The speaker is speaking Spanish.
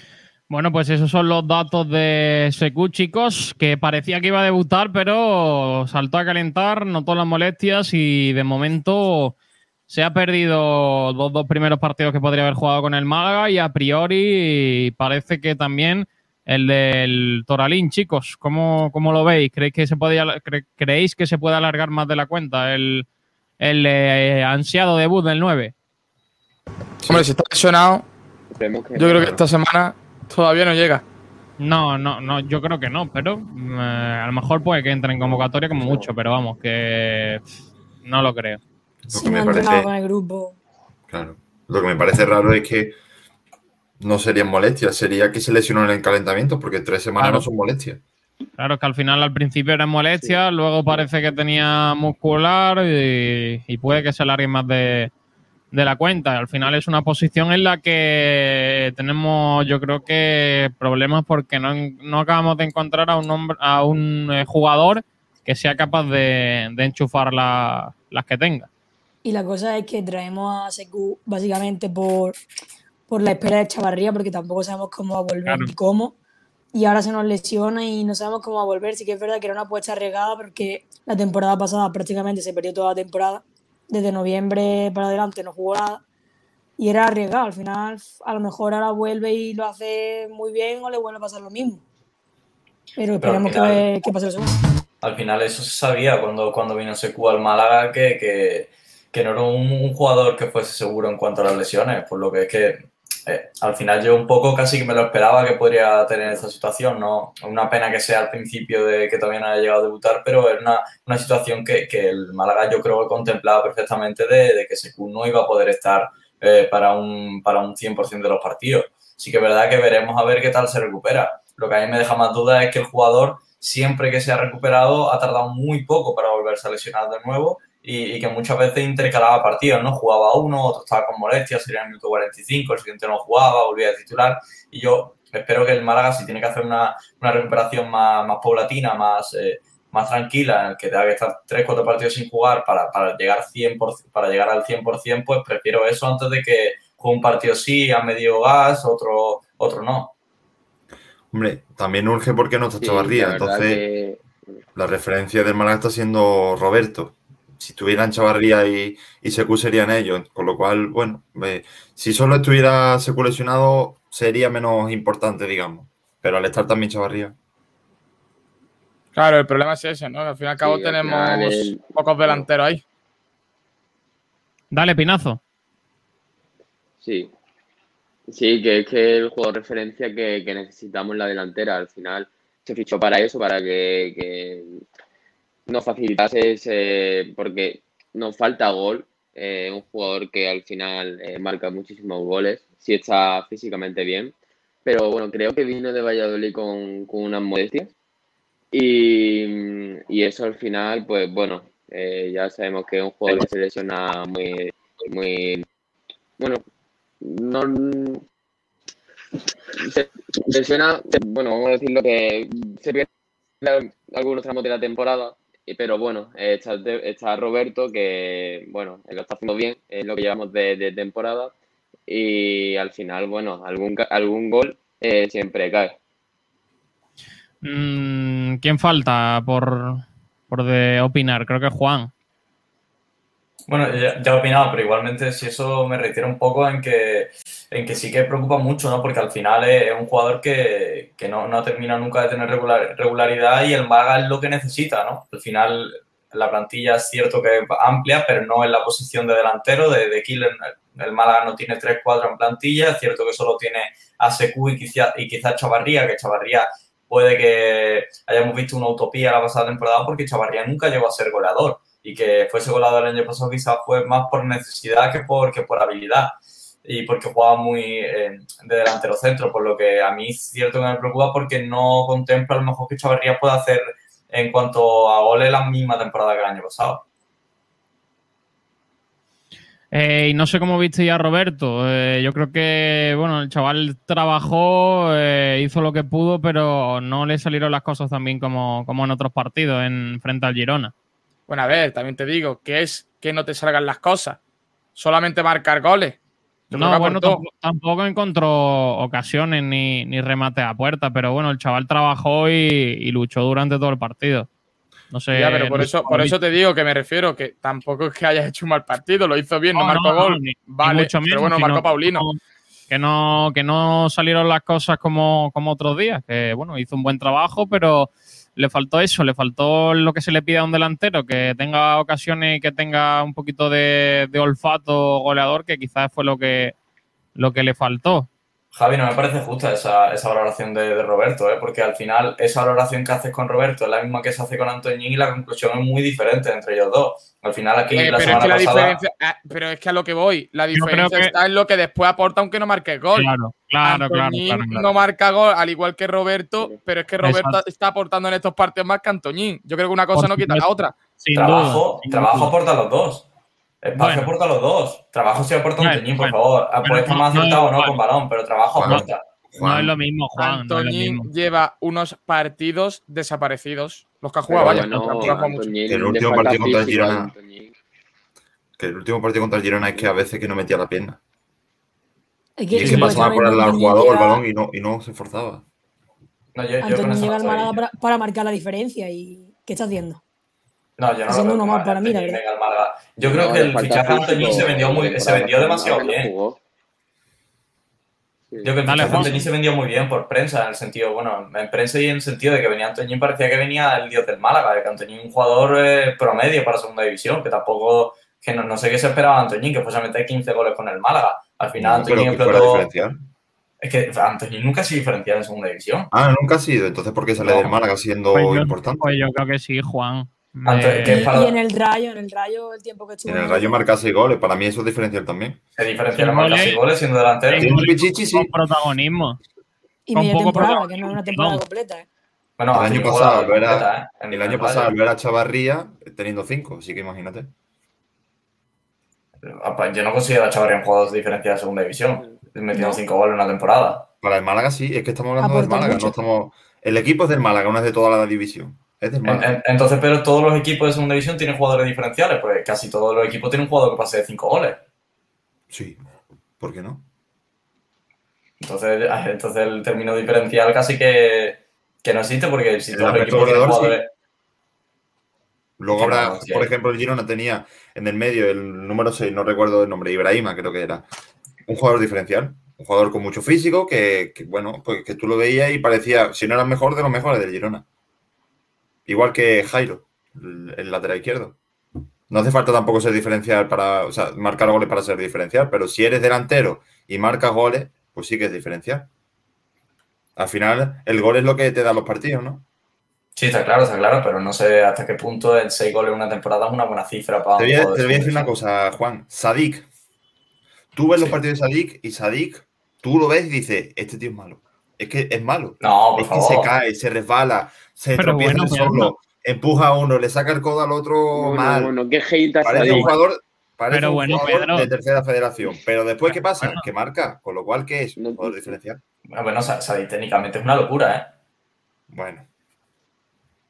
Bueno, pues esos son los datos de Secu, chicos, que parecía que iba a debutar, pero saltó a calentar, notó las molestias y de momento se ha perdido los dos primeros partidos que podría haber jugado con el Málaga y a priori parece que también el del Toralín, chicos. ¿Cómo, cómo lo veis? ¿Creéis que se puede, ¿Creéis que se puede alargar más de la cuenta el, el eh, ansiado debut del 9? Hombre, si está lesionado, que yo creo que esta semana todavía no llega. No, no, no, yo creo que no, pero mm, eh, a lo mejor puede que entre en convocatoria como mucho, pero vamos, que no lo creo. Lo que me parece, con el grupo. claro, lo que me parece raro es que no serían molestias, sería que se lesionó en el calentamiento, porque tres semanas Claro. no son molestias. Claro que al final al principio era molestia, luego parece que tenía muscular y, y puede que se alargue más de, de la cuenta. Al final es una posición en la que tenemos, yo creo que problemas porque no, no acabamos de encontrar a un hombre, a un eh, jugador que sea capaz de, de enchufar la- las que tenga. Y la cosa es que traemos a Secu básicamente por, por la espera de Chavarría, porque tampoco sabemos cómo va a volver Claro. ni cómo. Y ahora se nos lesiona y no sabemos cómo va a volver. Sí que es verdad que era una apuesta arriesgada porque la temporada pasada prácticamente se perdió toda la temporada. Desde noviembre para adelante no jugó nada. Y era arriesgado. Al final, a lo mejor ahora vuelve y lo hace muy bien o le vuelve a pasar lo mismo. Pero esperemos final- que, que pase lo segundo. Al final eso se sabía cuando, cuando vino Secu al Málaga que, que, que no era un, un jugador que fuese seguro en cuanto a las lesiones, por lo que es que eh, al final yo un poco casi que me lo esperaba que podría tener esta situación, ¿no? Una pena que sea al principio de que todavía no haya llegado a debutar, pero es una, una situación que, que, el Málaga yo creo que contemplaba perfectamente de, de que Secu no iba a poder estar eh, para, un, para un 100% de los partidos. Sí que es verdad que veremos a ver qué tal se recupera. Lo que a mí me deja más duda es que el jugador, siempre que se ha recuperado, ha tardado muy poco para volverse a lesionar de nuevo y, y, que muchas veces intercalaba partidos, ¿no? Jugaba uno, otro estaba con molestias, sería en el minuto 45, el siguiente no jugaba, volvía a titular. Y yo espero que el Málaga, si tiene que hacer una, una recuperación más, más paulatina, más, eh, más tranquila, en el que tenga que estar 3, 4 partidos sin jugar para, para, llegar, 100%, para llegar al 100%, pues prefiero eso antes de que juegue un partido sí, a medio gas, otro, otro no. Hombre, también urge porque no está sí, Chavarría, entonces que... la referencia del Málaga está siendo Roberto si tuvieran Chavarría y, y Secu serían ellos. Con lo cual, bueno, eh, si solo estuviera Secu lesionado, sería menos importante, digamos. Pero al estar también Chavarría. Claro, el problema es ese, ¿no? Al fin y al cabo sí, tenemos al el... pocos delanteros ahí. Dale, Pinazo. Sí. Sí, que es que el juego de referencia que, que necesitamos en la delantera. Al final se fichó para eso, para que, que nos facilitase ese, porque nos falta gol. Eh, un jugador que al final eh, marca muchísimos goles, si está físicamente bien. Pero bueno, creo que vino de Valladolid con, con unas modestias. Y, y, eso al final, pues bueno, eh, ya sabemos que es un jugador que se lesiona muy, muy, bueno, no, se lesiona, bueno, vamos a decirlo que se pierde algunos tramos de la temporada pero bueno, está, Roberto que, bueno, lo está haciendo bien, es lo que llevamos de, de temporada y al final, bueno, algún, algún gol eh, siempre cae. Mm, ¿Quién falta por, por de opinar? Creo que Juan. Bueno, ya, he opinado, pero igualmente si eso me refiere un poco en que, en que sí que preocupa mucho, ¿no? Porque al final es, un jugador que, que no, no, termina nunca de tener regular, regularidad y el Málaga es lo que necesita, ¿no? Al final la plantilla es cierto que es amplia, pero no en la posición de delantero, de, de killer. El Málaga no tiene 3-4 en plantilla, es cierto que solo tiene a Secu y quizás y quizá Chavarría, que Chavarría puede que hayamos visto una utopía la pasada temporada porque Chavarría nunca llegó a ser goleador y que fuese goleador el año pasado quizás fue más por necesidad que por, que por habilidad y porque jugaba muy eh, de delantero centro, por lo que a mí es cierto que me preocupa porque no contempla a lo mejor que Chavarría puede hacer en cuanto a goles la misma temporada que el año pasado. Eh, y no sé cómo viste ya Roberto. Eh, yo creo que, bueno, el chaval trabajó, eh, hizo lo que pudo, pero no le salieron las cosas tan bien como, como en otros partidos en frente al Girona. Bueno, a ver, también te digo, que es que no te salgan las cosas? Solamente marcar goles. Yo no, bueno, tampoco, tampoco, encontró ocasiones ni, ni, remate a puerta, pero bueno, el chaval trabajó y, y, luchó durante todo el partido. No sé. Ya, pero por, eso, por eso te digo que me refiero que tampoco es que hayas hecho un mal partido, lo hizo bien, no, no marcó no, gol. Ni, vale, ni mucho menos, pero bueno, marcó Paulino. Que no, que no salieron las cosas como, como otros días, que bueno, hizo un buen trabajo, pero le faltó eso, le faltó lo que se le pide a un delantero, que tenga ocasiones y que tenga un poquito de, de olfato goleador, que quizás fue lo que, lo que le faltó. Javi, no me parece justa esa, esa valoración de, de Roberto, ¿eh? porque al final esa valoración que haces con Roberto es la misma que se hace con Antoñín y la conclusión es muy diferente entre ellos dos. Al final aquí eh, la pero, semana es que la pasada... diferencia, eh, pero es que a lo que voy, la diferencia que... está en lo que después aporta aunque no marque gol. Claro, claro, Antoñín claro, claro, no marca gol, al igual que Roberto, pero es que Roberto Exacto. está aportando en estos partidos más que Antoñín. Yo creo que una cosa Por no quita la otra. Sin trabajo, duda, trabajo aporta los dos. Espacio Bueno. aporta los dos. Trabajo sí aporta Bueno, Antoñín, por favor. Pero Puede estar no- más acertado o no con balón, pero trabajo aporta. No es lo mismo, Juan. Antoñín lleva unos partidos desaparecidos. Los que ha jugado, vaya. no. Antoñín, el último partido contra el Girona- Antoñín. Que el último partido contra el Girona es que a veces que no metía la pierna. Es Y es que pasaba por al lado jugador el balón y no, y no se esforzaba. No, yo, yo Antoñín llega al. Málaga para, para marcar la diferencia. ¿Y qué está haciendo? No, yo no Haciendo lo veo uno más que para mí, la verdad. al Málaga. Yo creo No, que el fichaje de Antoñín se vendió, muy, se vendió demasiado bien. Sí. Yo creo que el Dale, fichaje. Antoñín se vendió muy bien por prensa, en el sentido, bueno, en prensa y en el sentido de que venía Antoñín, parecía que venía el dios del Málaga, de que Antoñín es un jugador eh, promedio para segunda división, que tampoco, que no, no sé qué se esperaba de Antoñín, que fuese a meter 15 goles con el Málaga. Al final, No, Antoñín explotó. Es que Antoñín nunca ha sido diferencial en segunda división. Ah, nunca ha sido. Entonces, ¿por qué sale No. del Málaga siendo Pues yo, importante? pues yo creo que sí, Juan. Antes Me- que Y, para- y en el Rayo, en el Rayo, el tiempo que estuvo. En el Rayo marca seis goles. Para mí eso es diferencial también. Se diferenciaron Sí, más goles. casi goles siendo delantero. Tiene un pichichi, sí. con protagonismo. Y con media poco temporada, que no es una temporada no. completa. ¿eh? Bueno, el año pasado, lo era, ¿eh? En el año pasado lo era Chavarría teniendo cinco, así que imagínate. Yo no considero a Chavarría un jugador diferencial de segunda división. Metiendo No. cinco goles en una temporada. Para el Málaga sí, es que estamos hablando del Málaga, mucho. no estamos. El equipo es del Málaga, no es de toda la división. Es del En- Málaga. en- Entonces, pero todos los equipos de segunda división tienen jugadores diferenciales, pues casi todos los equipos tienen un jugador que pase de cinco goles. Sí. ¿Por qué no? Entonces, ah, entonces el término diferencial casi que, que no existe porque si El todos los equipos tienen sí. jugadores... Luego habrá, por ejemplo, el Girona tenía en el medio el número 6, no recuerdo el nombre, Ibrahima creo que era. Un jugador diferencial. Un jugador con mucho físico que, que, bueno, pues que tú lo veías y parecía, si no era el mejor, de los mejores del Girona. Igual que Jairo, el, lateral izquierdo. No hace falta tampoco ser diferencial para, o sea, marcar goles para ser diferencial, pero si eres delantero y marcas goles, pues sí que es diferencial. Al final, el gol es lo que te da los partidos, ¿no? Sí, está claro, está claro, pero no sé hasta qué punto el seis goles en una temporada es una buena cifra para Te voy, a, jugador te de voy a decir una cosa, Juan. Sadik. Tú ves los partidos de Sadik y Sadik, tú lo ves y dices, este tío es malo. Es que es malo. No, por es que favor. se cae, se resbala, se Pero tropieza bueno, solo, no. empuja a uno, le saca el codo al otro Bueno, mal. bueno, qué Parece un jugador, parece Pero un bueno, jugador Pedro. de tercera federación. Pero después, ¿qué pasa? Bueno. Que marca, con lo cual, ¿qué es? Un jugador diferencial. Bueno, bueno, Sa- Sadik técnicamente es una locura, ¿eh? Bueno.